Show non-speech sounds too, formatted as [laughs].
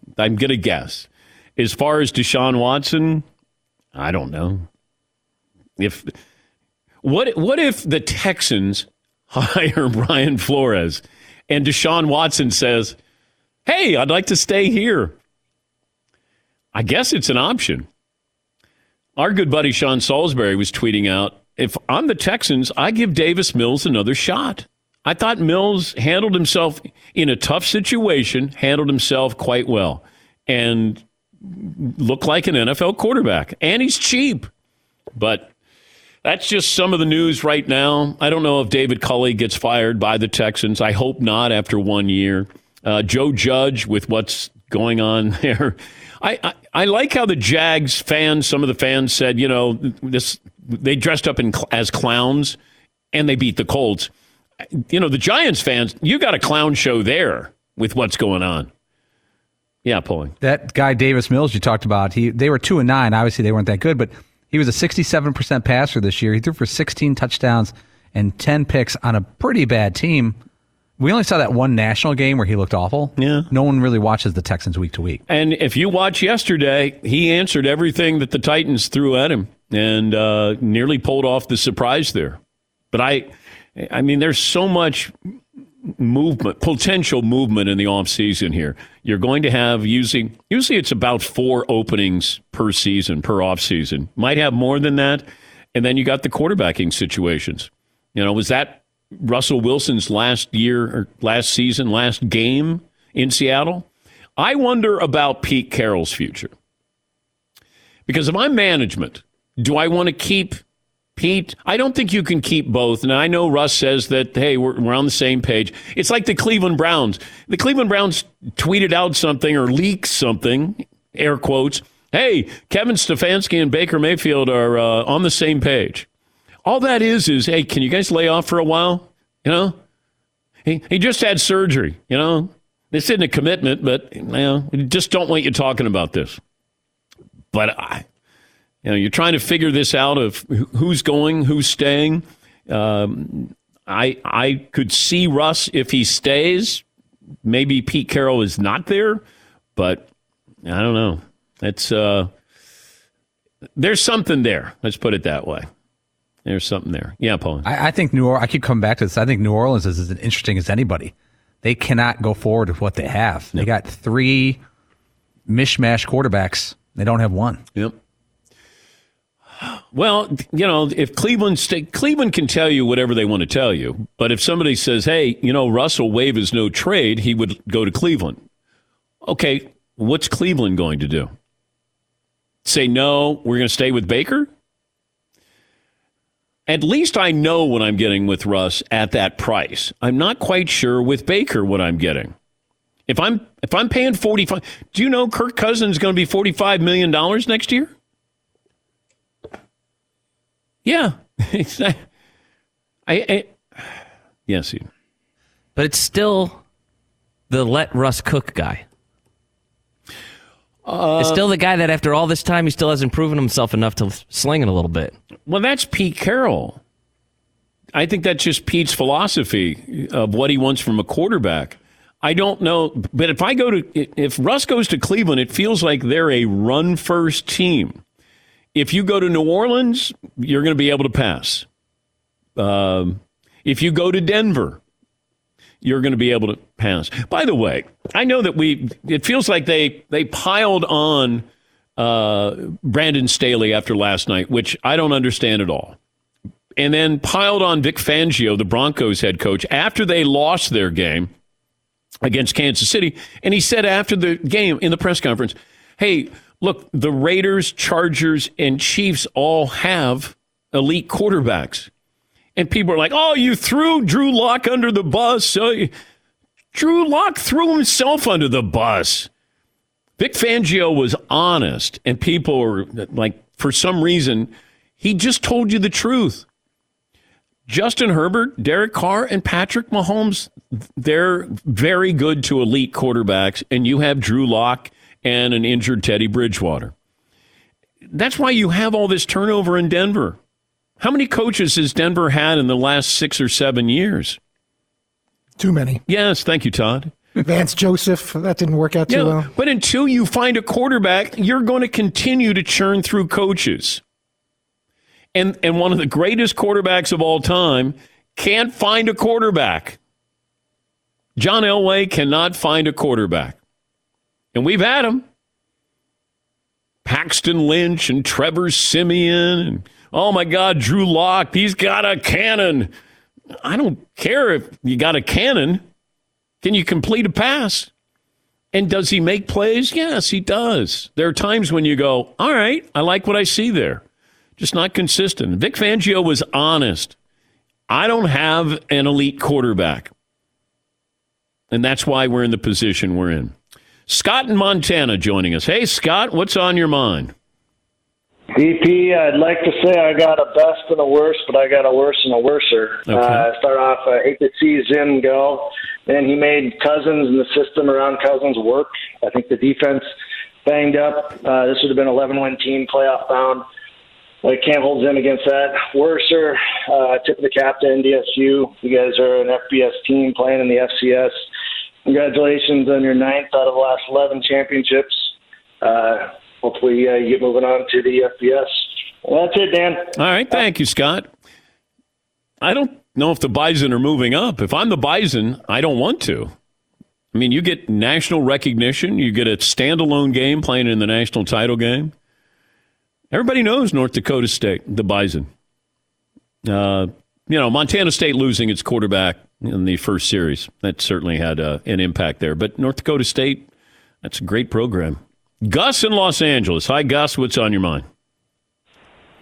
I'm going to guess. As far as Deshaun Watson, I don't know. If what what if the Texans [laughs] hire Brian Flores and Deshaun Watson says, "Hey, I'd like to stay here." I guess it's an option. Our good buddy Sean Salisbury was tweeting out if I'm the Texans, I give Davis Mills another shot. I thought Mills handled himself in a tough situation, handled himself quite well, and looked like an NFL quarterback. And he's cheap. But that's just some of the news right now. I don't know if David Culley gets fired by the Texans. I hope not after one year. Uh, Joe Judge, with what's going on [laughs] there, I, I, I like how the Jags fans, some of the fans said, you know, this they dressed up in as clowns and they beat the Colts. You know, the Giants fans, you got a clown show there with what's going on. Yeah, pulling that guy Davis Mills you talked about. He they were two and nine. Obviously, they weren't that good, but he was a sixty-seven percent passer this year. He threw for sixteen touchdowns and ten picks on a pretty bad team. We only saw that one national game where he looked awful. Yeah. No one really watches the Texans week to week. And if you watch yesterday, he answered everything that the Titans threw at him and uh, nearly pulled off the surprise there. But I, I mean, there's so much movement, potential movement in the offseason here. You're going to have using, usually it's about four openings per season, per offseason. Might have more than that. And then you got the quarterbacking situations. You know, was that Russell Wilson's last year or last season, last game in Seattle. I wonder about Pete Carroll's future. Because if I'm management, do I want to keep Pete? I don't think you can keep both. And I know Russ says that, hey, we're, we're on the same page. It's like the Cleveland Browns. The Cleveland Browns tweeted out something or leaked something, air quotes. Hey, Kevin Stefanski and Baker Mayfield are uh, on the same page. All that is is, hey, can you guys lay off for a while? You know, he he just had surgery. You know, this isn't a commitment, but you know, just don't want you talking about this. But I, you know, you're trying to figure this out of who's going, who's staying. Um, I I could see Russ if he stays. Maybe Pete Carroll is not there, but I don't know. It's uh, there's something there. Let's put it that way. There's something there. Yeah, Paul. I, I, think New Orleans, I keep coming back to this. I think New Orleans is as interesting as anybody. They cannot go forward with what they have. They got three mishmash quarterbacks. They don't have one. Yep. Well, you know, if Cleveland stay, Cleveland can tell you whatever they want to tell you, but if somebody says, "Hey, you know, Russell waive is no trade," he would go to Cleveland. Okay, what's Cleveland going to do? Say no, we're going to stay with Baker? At least I know what I'm getting with Russ at that price. I'm not quite sure with Baker what I'm getting. If I'm if I'm paying 45, do you know Kirk Cousins is going to be 45 million dollars next year? Yeah. [laughs] I, I [sighs] yes, he, but it's still the let Russ cook guy. Uh, it's still the guy that after all this time he still hasn't proven himself enough to sling it a little bit. Well, that's Pete Carroll. I think that's just Pete's philosophy of what he wants from a quarterback. I don't know, but if I go to if Russ goes to Cleveland, it feels like they're a run first team. If you go to New Orleans, you're going to be able to pass. Um, if you go to Denver, you're going to be able to pass. By the way, I know that we. It feels like they they piled on uh, Brandon Staley after last night, which I don't understand at all, and then piled on Vic Fangio, the Broncos head coach, after they lost their game against Kansas City, and he said after the game in the press conference, "Hey, look, the Raiders, Chargers, and Chiefs all have elite quarterbacks." And people are like, oh, you threw Drew Lock under the bus. Drew Lock threw himself under the bus. Vic Fangio was honest, and people are like, for some reason, he just told you the truth. Justin Herbert, Derek Carr, and Patrick Mahomes, they're very good to elite quarterbacks, and you have Drew Lock and an injured Teddy Bridgewater. That's why you have all this turnover in Denver. How many coaches has Denver had in the last six or seven years? Too many. Yes, thank you, Todd. Vance Joseph, that didn't work out too yeah, well. But until you find a quarterback, you're going to continue to churn through coaches. And and one of the greatest quarterbacks of all time can't find a quarterback. John Elway cannot find a quarterback. And we've had him. Paxton Lynch and Trevor Siemian and oh my God, Drew Lock, he's got a cannon. I don't care if you got a cannon. Can you complete a pass? And does he make plays? Yes, he does. There are times when you go, all right, I like what I see there. Just not consistent. Vic Fangio was honest. I don't have an elite quarterback. And that's why we're in the position we're in. Scott in Montana joining us. Hey, Scott, what's on your mind? VP, I'd like to say I got a best and a worst, but I got a worse and a worser. Okay. Uh, start off, I hate to see Zim go. And he made Cousins and the system around Cousins work. I think the defense banged up. Uh, this would have been 11 win team, playoff bound. I can't hold Zim against that. Worser, uh, tip of the cap to NDSU. You guys are an FBS team playing in the FCS. Congratulations on your ninth out of the last 11 championships. Uh, hopefully uh, you get moving on to the FBS. Well, that's it, Dan. All right. Thank you, Scott. I don't know if the Bison are moving up. If I'm the Bison, I don't want to. I mean, you get national recognition, you get a standalone game playing in the national title game. Everybody knows North Dakota State, the Bison. Uh, you know, Montana State losing its quarterback in the first series. That certainly had uh, an impact there. But North Dakota State, that's a great program. Gus in Los Angeles. Hi, Gus. What's on your mind?